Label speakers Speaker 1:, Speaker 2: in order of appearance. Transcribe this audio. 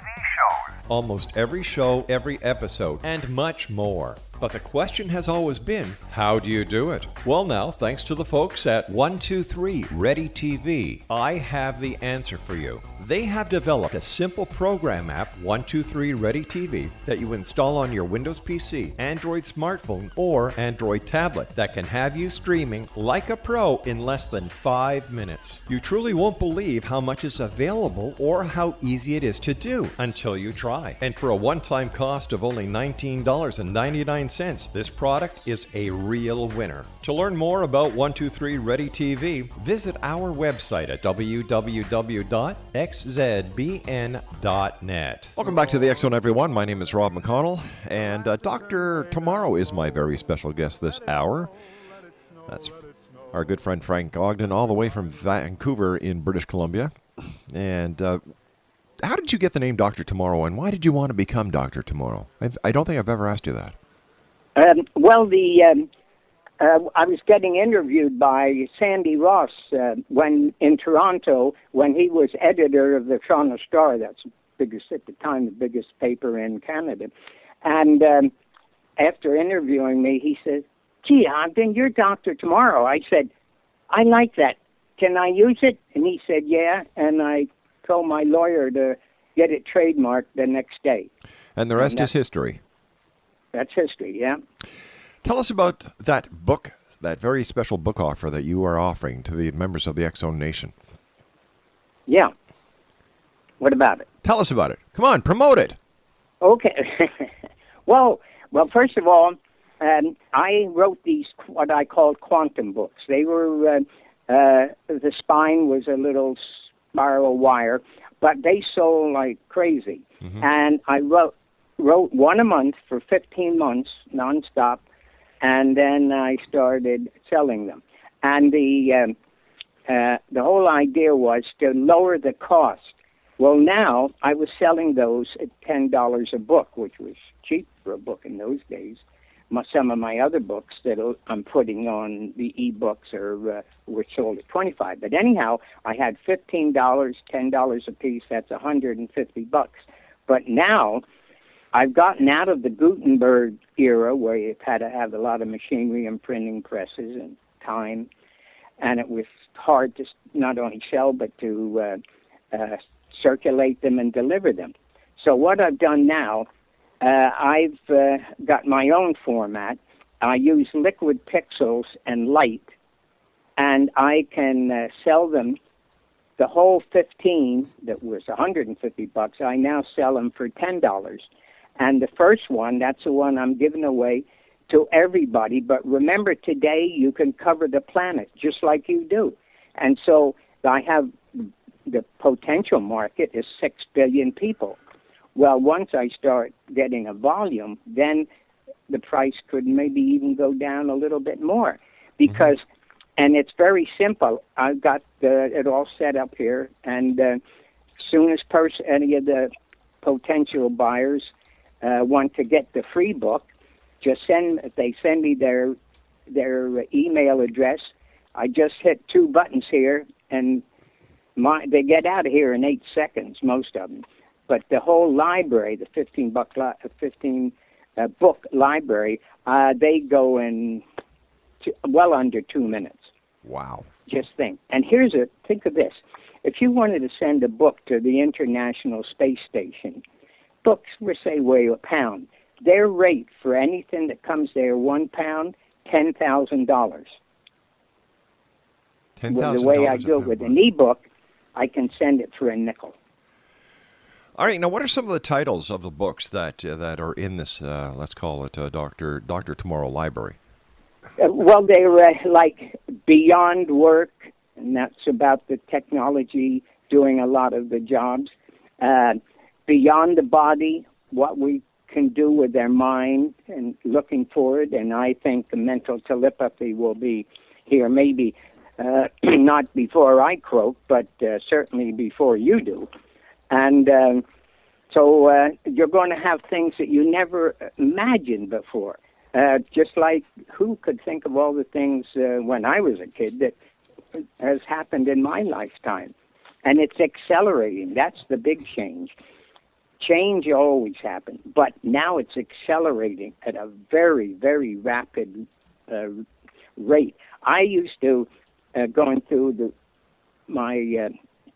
Speaker 1: Almost every show, every episode, and much more. But the question has always been, how do you do it? Well, now, thanks to the folks at 123 Ready TV, I have the answer for you. They have developed a simple program app, 123 Ready TV, that you install on your Windows PC, Android smartphone, or Android tablet that can have you streaming like a pro in less than five minutes. You truly won't believe how much is available or how easy it is to do until you try. And for a one time cost of only $19.99, this product is a real winner. To learn more about 123 Ready TV, visit our website at www.xzbn.net.
Speaker 2: Welcome back to the Zone, everyone. My name is Rob McConnell, and uh, Dr. Tomorrow is my very special guest this hour. That's our good friend Frank Ogden, all the way from Vancouver in British Columbia. And uh, how did you get the name Dr. Tomorrow, and why did you want to become Dr. Tomorrow? I've, I don't think I've ever asked you that.
Speaker 3: Um, well, the um, uh, I was getting interviewed by Sandy Ross uh, when in Toronto when he was editor of the Toronto Star. That's the biggest at the time, the biggest paper in Canada. And um, after interviewing me, he said, "Gee, Ogden, you're Doctor Tomorrow." I said, "I like that. Can I use it?" And he said, "Yeah." And I told my lawyer to get it trademarked the next day.
Speaker 2: And the rest
Speaker 3: that-
Speaker 2: is history.
Speaker 3: That's history, yeah.
Speaker 2: Tell us about that book, that very special book offer that you are offering to the members of the Zone Nation.
Speaker 3: Yeah. What about it?
Speaker 2: Tell us about it. Come on, promote it.
Speaker 3: Okay. well, well, first of all, um, I wrote these what I called quantum books. They were uh, uh, the spine was a little spiral wire, but they sold like crazy. And I wrote wrote one a month for 15 months nonstop, and then I started selling them. And the um, uh, the whole idea was to lower the cost. Well, now I was selling those at ten dollars a book, which was cheap for a book in those days. My, some of my other books that I'm putting on the e-books are uh, were sold at twenty five. But anyhow, I had fifteen dollars, ten dollars a piece. That's a hundred and fifty bucks. But now I've gotten out of the Gutenberg era where you had to have a lot of machinery and printing presses and time, and it was hard to not only sell but to uh, uh, circulate them and deliver them. So what I've done now, uh, I've uh, got my own format. I use liquid pixels and light, and I can uh, sell them. The whole 15 that was 150 bucks, I now sell them for ten dollars. And the first one, that's the one I'm giving away to everybody. But remember, today you can cover the planet just like you do. And so I have the potential market is 6 billion people. Well, once I start getting a volume, then the price could maybe even go down a little bit more because and it's very simple. I've got uh, it all set up here, and uh, soon as pers- any of the potential buyers uh, want to get the free book, just send they send me their their email address. I just hit two buttons here, and my they get out of here in eight seconds, most of them. But the whole library, the fifteen buck li- uh, fifteen uh, book library, uh, they go in t- well under two minutes.
Speaker 2: Wow.
Speaker 3: Just think. And here's a think of this. If you wanted to send a book to the International Space Station, books we say weigh a pound. Their rate for anything that comes there one pound, ten thousand dollars.
Speaker 2: Ten
Speaker 3: The way I do it with an ebook, I can send it for a nickel.
Speaker 2: All right. Now, what are some of the titles of the books that uh, that are in this? Uh, let's call it uh, Doctor Doctor Tomorrow Library.
Speaker 3: Uh, well, they're uh, like beyond work, and that's about the technology doing a lot of the jobs. Beyond the body, what we can do with their mind and looking forward. And I think the mental telepathy will be here maybe uh, not before I croak, but uh, certainly before you do. And um, so uh, you're going to have things that you never imagined before. Uh, just like who could think of all the things uh, when I was a kid that has happened in my lifetime. And it's accelerating. That's the big change. Change always happens, but now it's accelerating at a very, very rapid uh, rate. I used to, uh, going through the, my uh,